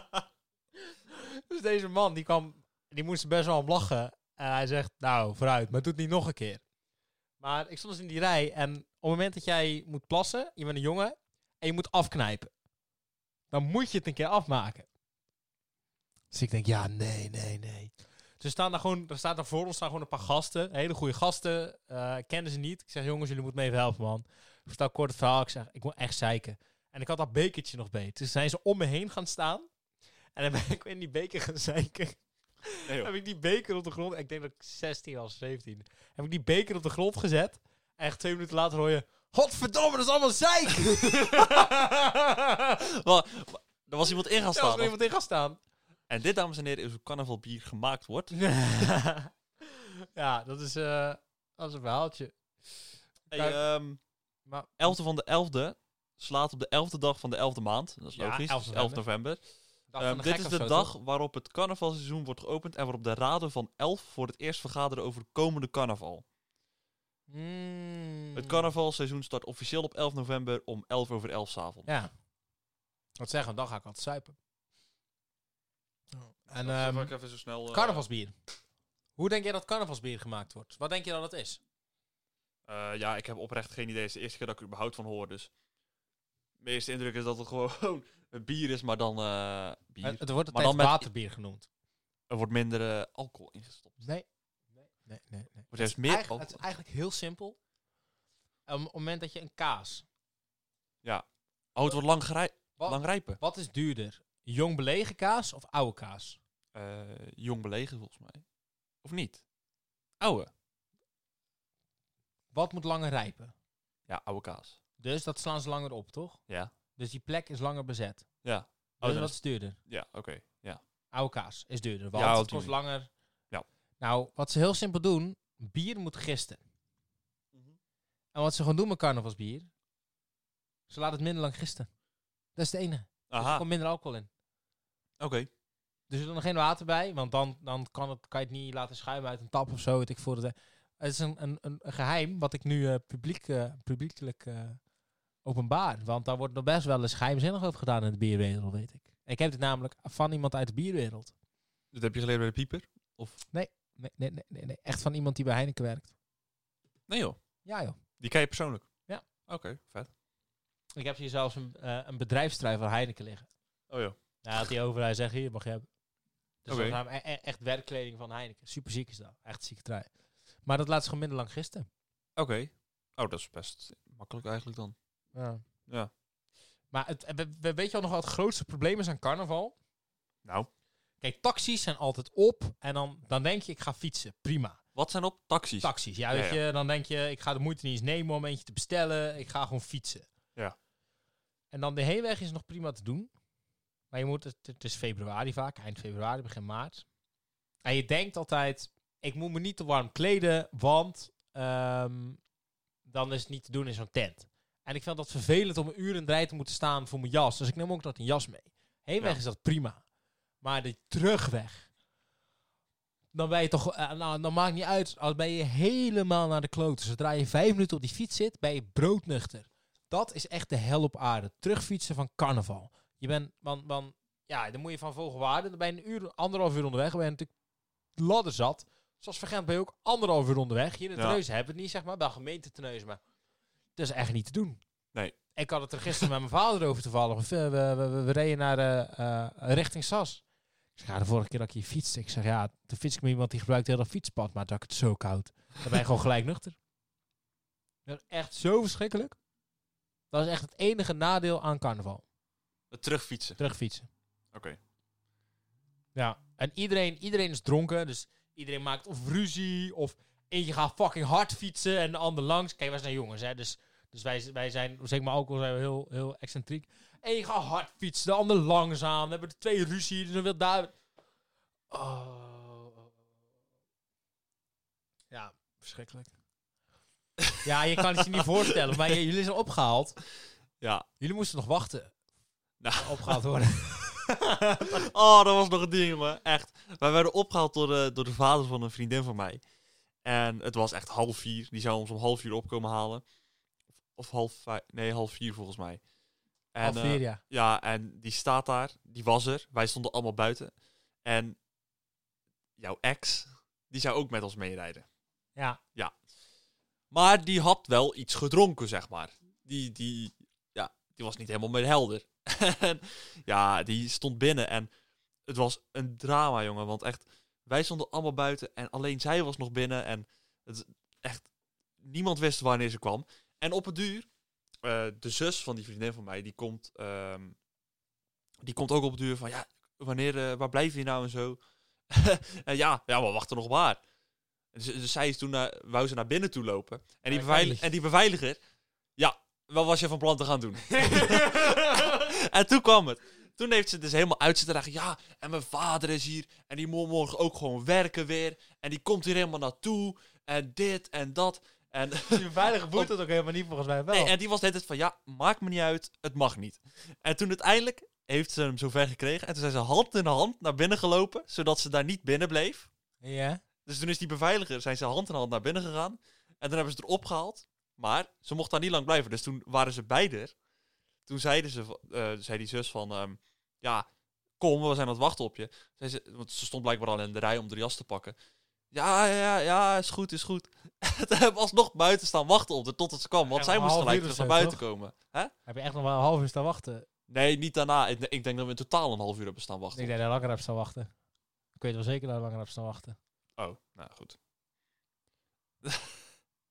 dus deze man, die kwam... Die moest best wel om lachen. En hij zegt, nou, vooruit. Maar doe het niet nog een keer. Maar ik stond dus in die rij en op het moment dat jij moet plassen, je bent een jongen en je moet afknijpen, dan moet je het een keer afmaken. Dus ik denk, ja, nee, nee, nee. Dus er staan daar gewoon, er staat daar voor ons staan gewoon een paar gasten, hele goede gasten, eh kennen ze niet. Ik zeg, jongens, jullie moeten me even helpen, man. Ik vertel kort het verhaal, ik zeg, ik moet echt zeiken. En ik had dat bekertje nog beet. Dus zijn ze om me heen gaan staan en dan ben ik in die beker gaan zeiken. Nee joh. Heb ik die beker op de grond. Ik denk dat ik 16 was, 17. Heb ik die beker op de grond gezet. En echt twee minuten later hoor je. Godverdomme, dat is allemaal zeik! Wa- wa- er was iemand in Daar gaan was staan. er iemand in gaan staan. En dit, dames en heren, is hoe carnaval bier gemaakt wordt. ja, dat is, eh, dat is een verhaaltje. Hey, Kijk. ehm, Maar 11e van de 11e slaat op de 11e dag van de 11e maand. Dat is Ja, logisch. 11 11 11 november. dag Ehm, van dit gek is of de zo, dag toch? waarop het carnavalseizoen wordt geopend en waarop de raden van 11 voor het eerst vergaderen over de komende carnaval. Mm. Hmm. Het carnavalseizoen start officieel op 11 november om 11 over 11 s'avonds. Ja. Wat zeggen, want dan ga ik altijd zuipen. Oh, En ehm, even zo snel. eh, carnavalsbier. Hoe denk jij dat carnavalsbier gemaakt wordt? Wat denk je dat het is? Eh, ja, ik heb oprecht geen idee. Het is de eerste keer dat ik er überhaupt van hoor, dus... Mijn eerste indruk is dat het gewoon een bier is, maar dan... eh, bier. Het, het wordt het Maar dan met- waterbier genoemd. Er wordt minder eh, alcohol ingestopt. Nee. Nee, nee, nee. nee. Er is meer Eigenlijk- alcohol. het is eigenlijk heel simpel. Ehm, Op het moment dat je een kaas... Oh, het wordt lang, gerij- Wat, lang rijpen. wat is duurder? Jong belegen kaas of oude kaas? Eh, jong belegen, volgens mij. Of niet? Oude. Wat moet langer rijpen? Ja, oude kaas. Dus dat slaan ze langer op, toch? Ja. Dus die plek is langer bezet. Ja. Oh, Dus dan wat is- is duurder? Ja, oké. Ja. Oude kaas is duurder, want Ja, op het die kost langer. Ja. Nou, wat ze heel simpel doen, bier moet gisten. En wat ze gewoon doen met carnavalsbier, ze laten het minder lang gisten. Dat is de Ah. ene. Er Aha, komt minder alcohol in. oké. Dus er doet nog geen water bij, want dan, dan kan, het, kan je het niet laten schuimen uit een tap of zo. Weet ik voor het, het is een, een, een een geheim wat ik nu eh, publiek, eh, publiekelijk eh, openbaar. Want daar wordt nog best wel eens geheimzinnig over gedaan in de bierwereld, weet ik. Ik heb dit namelijk van iemand uit de bierwereld. Dat heb je geleerd bij de pieper? Nee, nee, nee, nee, nee. Echt van iemand die bij Heineken werkt. Nee joh, Ja joh. die ken je persoonlijk? Ja. Oké, vet. Ik heb hier zelfs een, eh een bedrijfstrui van Heineken liggen. Oh joh. Ja, had die over. Hij zegt, hier mag je hebben. Dus Oké. dat is namelijk e- e- echt werkkleding van Heineken. Super ziek is dat. Echt zieke trui. Maar dat laat ze gewoon minder lang gisten. Oké. Oh, dat is best makkelijk eigenlijk dan. Ja. Ja. Maar het, we- we- weet je wel nog wat het grootste probleem is aan carnaval? Nou. Kijk, taxis zijn altijd op. En dan, dan denk je, ik ga fietsen. Prima. Wat zijn op? Taxis. Taxis, ja, Ja, weet je. Dan denk je, ik ga de moeite niet eens nemen om eentje te bestellen. Ik ga gewoon fietsen. Ja. En dan de heenweg is nog prima te doen. Maar je moet, het, het is februari vaak. Eind februari, begin maart. En je denkt altijd, ik moet me niet te warm kleden. Want ehm, dan is het niet te doen in zo'n tent. En ik vind dat vervelend om een uur in de rij te moeten staan voor mijn jas. Dus ik neem ook nog een jas mee. Heenweg Ja. is dat prima. Maar de terugweg. Dan ben je toch... eh, nou, dan maakt niet uit. Als ben je helemaal naar de kloten. Zodra je vijf minuten op die fiets zit, ben je broodnuchter. Dat is echt de hel op aarde. Terugfietsen van carnaval. Je bent... Want, want, ja, dan moet je van volgewaarde. Dan ben je een uur, anderhalf uur onderweg. Dan ben je natuurlijk ladder zat. Zoals Vergent ben je ook anderhalf uur onderweg. Hier in Ja. Terneuzen hebben we het niet, zeg maar. Bij gemeente Terneuzen, maar... Dat is echt niet te doen. Nee. Ik had het er gisteren met mijn vader over toevallig. We, we, we, we- we reden naar, eh, eh, richting Sas. Ik zeg, ja, de vorige keer dat ik hier fietste, ik zeg, ja, toen fiets ik met iemand die gebruikt heel dat fietspad, maar dat ik het zo koud. Dan ben je gewoon gelijk nuchter. Dat is echt zo verschrikkelijk. Dat is echt het enige nadeel aan carnaval. Het terugfietsen. Terugfietsen. Oké. Ja. En iedereen, iedereen is dronken, dus iedereen maakt of ruzie, of eentje gaat fucking hard fietsen en de ander langs. Kijk, wij zijn jongens, hè, dus, dus wij, wij zijn, zeg maar alcohol, zijn we heel, heel excentriek. Eén gaat hard fietsen, de ander langzaam. Dan hebben de twee ruzie, dus dan wil daar... Oh. Ja, verschrikkelijk. Ja, je kan het je niet voorstellen, maar j- jullie zijn opgehaald. Ja. Jullie moesten nog wachten. Nou. Opgehaald worden. oh, dat was nog een ding, jongen. Echt. Wij werden opgehaald door de, door de vader van een vriendin van mij. En het was echt half vier. Die zou ons om half vier opkomen halen. Of half vijf. Nee, half vier volgens mij. En, Half eh, vier, ja. Ja, en die staat daar. Die was er. Wij stonden allemaal buiten. En jouw ex, die zou ook met ons meerijden. Ja. Maar die had wel iets gedronken, zeg maar. Die, die, ja, die was niet helemaal meer helder. En ja, die stond binnen en het was een drama, jongen. Want echt, wij stonden allemaal buiten en alleen zij was nog binnen. En het, is echt, niemand wist wanneer ze kwam. En op het duur, eh, de zus van die vriendin van mij, die komt, ehm, die komt ook op het duur van, ja, wanneer, eh, waar blijf je nou en zo? en ja, ja, maar wachten nog maar. Dus, dus zij is toen naar, wou ze naar binnen toe lopen. En die, Ja, beveil- kijk. en die beveiliger, ja, wat was je van plan te gaan doen? en toen kwam het. Toen heeft ze dus helemaal uit zitten dagen. Ja, en mijn vader is hier. En die moet morgen ook gewoon werken weer. En die komt hier helemaal naartoe. En dit en dat. En Je veilige boet dat ook helemaal niet, volgens mij wel. Nee, en die was de hele tijd van, ja, maakt me niet uit, het mag niet. En toen uiteindelijk heeft ze hem zover gekregen. En toen zijn ze hand in hand naar binnen gelopen, zodat ze daar niet binnen bleef. Ja. Dus toen is die beveiliger, zijn ze hand in hand naar binnen gegaan. En toen hebben ze het erop gehaald. Maar ze mocht daar niet lang blijven. Dus toen waren ze beide er. Toen zeiden ze, van- eh, zei die zus van, ehm, ja, kom, we zijn aan het wachten op je. Zei ze, want ze stond blijkbaar al in de rij om de jas te pakken. Ja, ja, ja, ja, is goed, is goed. toen hebben we alsnog buiten staan wachten op de totdat ze kwam. Want Ja, zij maar moest half gelijk uur of terug naar zo, buiten komen. Hè? Heb je echt nog wel een half uur staan wachten? Nee, niet daarna. Ik, ik denk dat we in totaal een half uur hebben staan wachten. Ik denk dat je langer hebt staan wachten. Ik weet wel zeker dat je langer hebt staan wachten. Oh, nou goed.